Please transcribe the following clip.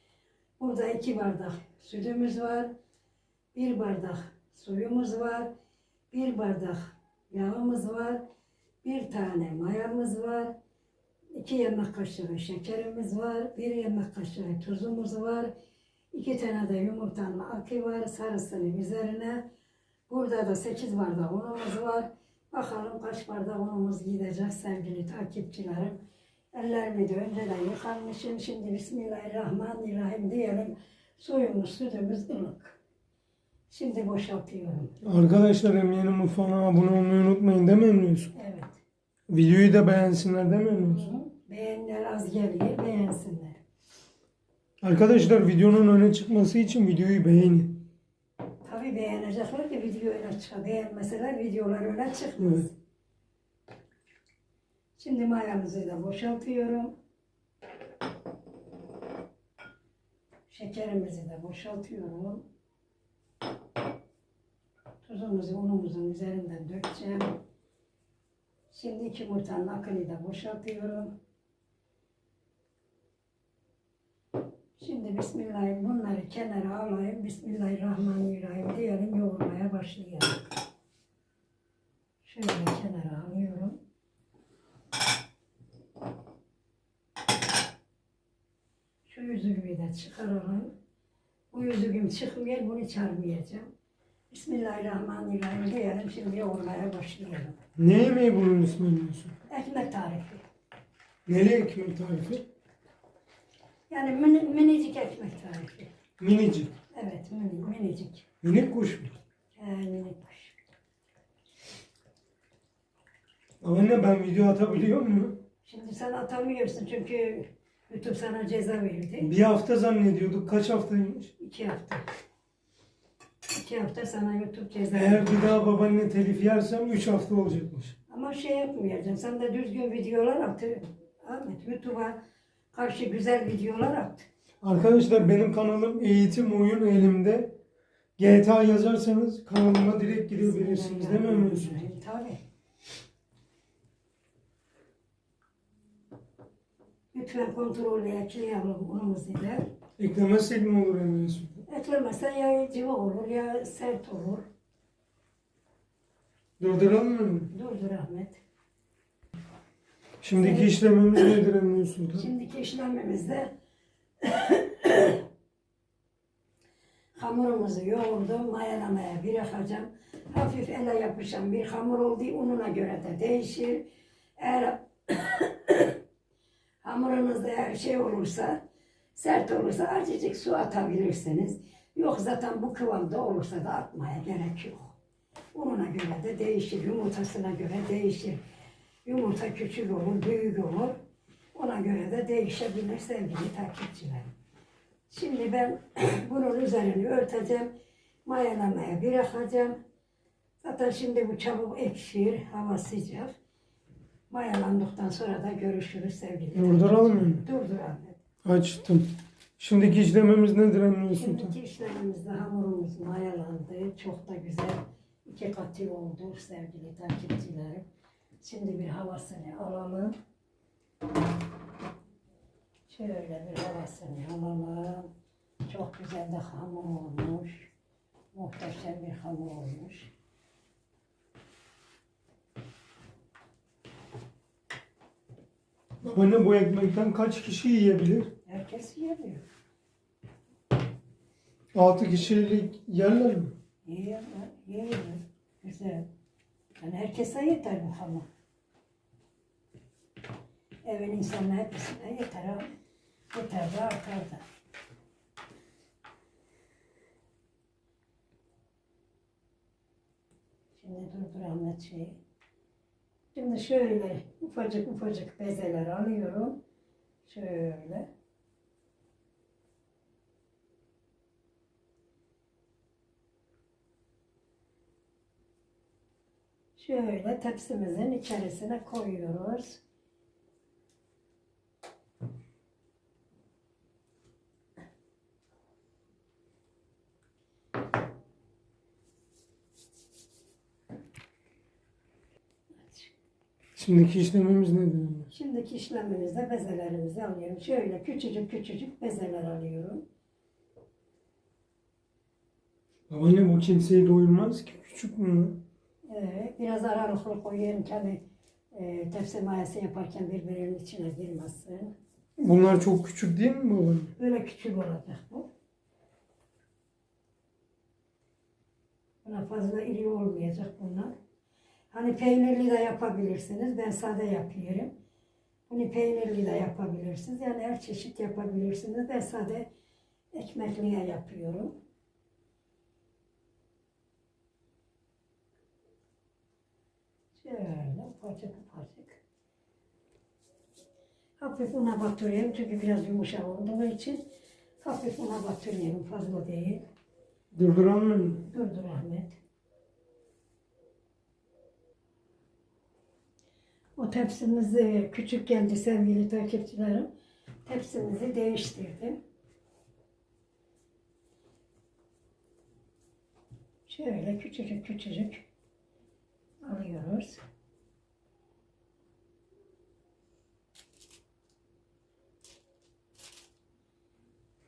Burada iki bardak sütümüz var. Bir bardak suyumuz var. Bir bardak yağımız var. Bir tane mayamız var. iki yemek kaşığı şekerimiz var. Bir yemek kaşığı tuzumuz var. iki tane de yumurtanın akı var. Sarısını üzerine. Burada da 8 bardak unumuz var. Bakalım kaç bardak unumuz gidecek sevgili takipçilerim. Ellerimi de önceden yıkanmışım. Şimdi Bismillahirrahmanirrahim diyelim. Suyumuz, sütümüz ılık. Şimdi boşaltıyorum. Arkadaşlar Emniye'nin mutfağına abone olmayı unutmayın değil mi Emniye Yusuf? Evet. Videoyu da beğensinler değil mi Emniye Yusuf? Beğenler az geliyor, beğensinler. Arkadaşlar videonun öne çıkması için videoyu beğenin. Tabii beğenecekler ki video öne çıkar. Beğenmeseler videolar öne çıkmaz. Evet. Şimdi mayamızı da boşaltıyorum. Şekerimizi de boşaltıyorum. Tuzumuzu unumuzun üzerinden dökeceğim. Şimdi iki yumurtanın akını da boşaltıyorum. Şimdi Bismillah bunları kenara alayım. Bismillahirrahmanirrahim diyelim yoğurmaya başlayalım. Şöyle kenara alıyorum. Şu yüzüğümü de çıkaralım. Bu yüzüğüm çıkmıyor, bunu çarpmayacağım. Bismillahirrahmanirrahim diyelim, şimdi yoğurmaya başlayalım. Ne yemeği bunun ismi Yusuf? Ekmek tarifi. Neli ekmek tarifi? Yani mini, minicik ekmek tarifi. Minicik. Evet, mini, minicik. Minik kuş mu? Ee, minik kuş. Anne ben video atabiliyor muyum? Şimdi sen atamıyorsun çünkü YouTube sana ceza verdi. Bir hafta zannediyorduk. Kaç haftaymış? İki hafta. İki hafta sana YouTube ceza Eğer verdi. bir daha babaanne telif yersem 3 hafta olacakmış. Ama şey yapmayacaksın. Sen de düzgün videolar at. Ahmet YouTube'a karşı güzel videolar at. Arkadaşlar benim kanalım Eğitim Oyun Elimde. GTA yazarsanız kanalıma direkt girebilirsiniz değil mi Emre Yusuf? Tabii. Lütfen kontrollü ekleyelim unumuzu da. Eklemezsek ne olur Emre Yusuf? Eklemezsen ya cıvı olur ya sert olur. Durduralım mı? Dur dur Ahmet. Şimdiki Evet. işlemimiz nedir Emre Yusuf? Şimdiki işlemimizde hamurumuzu yoğurdum, mayalamaya bırakacağım. Hafif ele yapışan bir hamur olduğu ununa göre de değişir. Eğer hamurunuzda eğer şey olursa, sert olursa azıcık su atabilirsiniz. Yok zaten bu kıvamda olursa da atmaya gerek yok. Ununa göre de değişir, yumurtasına göre değişir. Yumurta küçük olur, büyük olur. Ona göre de değişebilir sevgili takipçilerim. Şimdi ben bunun üzerini örteceğim. Mayalamaya bırakacağım. Zaten şimdi bu çabuk ekşir, hava sıcak. Mayalandıktan sonra da görüşürüz sevgili Durduralım mı? Dur dur Ahmet. Açtım. Şimdiki işlemimiz nedir Emre Yusuf? Şimdiki işlerimizde hamurumuz mayalandı. Çok da güzel iki katı oldu sevgili takipçilerim. Şimdi bir havasını alalım. Şöyle bir havasını alalım. Çok güzel de hamur olmuş. Muhteşem bir hamur olmuş. Babaanne bu ekmekten kaç kişi yiyebilir? Herkes yemiyor. 6 kişilik yerler mi? Yiyorlar, yiyorlar. Güzel. Yani herkese yeter bu hamur. Evin insanına hepsine yeter abi. Yeter de artar da. Şimdi durdur Ahmet şeyi. Şimdi şöyle ufacık ufacık bezeler alıyorum. Şöyle. Şöyle tepsimizin içerisine koyuyoruz. Şimdiki işlemimiz nedir? Şimdiki işlemimizde bezelerimizi alıyorum. Şöyle küçücük küçücük bezeler alıyorum. Babaanne bu kimseyi doyurmaz ki küçük bunlar. Ee, biraz aralıklı koyuyorum hani e, tepsi mayası yaparken birbirinin içine girmesin. Bunlar çok küçük değil mi babaanne? Böyle küçük olacak bu. Buna fazla iri olmayacak bunlar. Hani peynirli de yapabilirsiniz. Ben sade yapıyorum. Bunu peynirli de yapabilirsiniz. Yani her çeşit yapabilirsiniz. Ben sade ekmekliye yapıyorum. Şöyle ufacık ufacık. Hafif una batırıyorum çünkü biraz yumuşak olduğu için hafif una batırıyorum fazla değil. Durduran mı? Durdur Ahmet. O tepsimiz küçük geldi sevgili takipçilerim. Tepsimizi değiştirdim. Şöyle küçücük küçücük alıyoruz.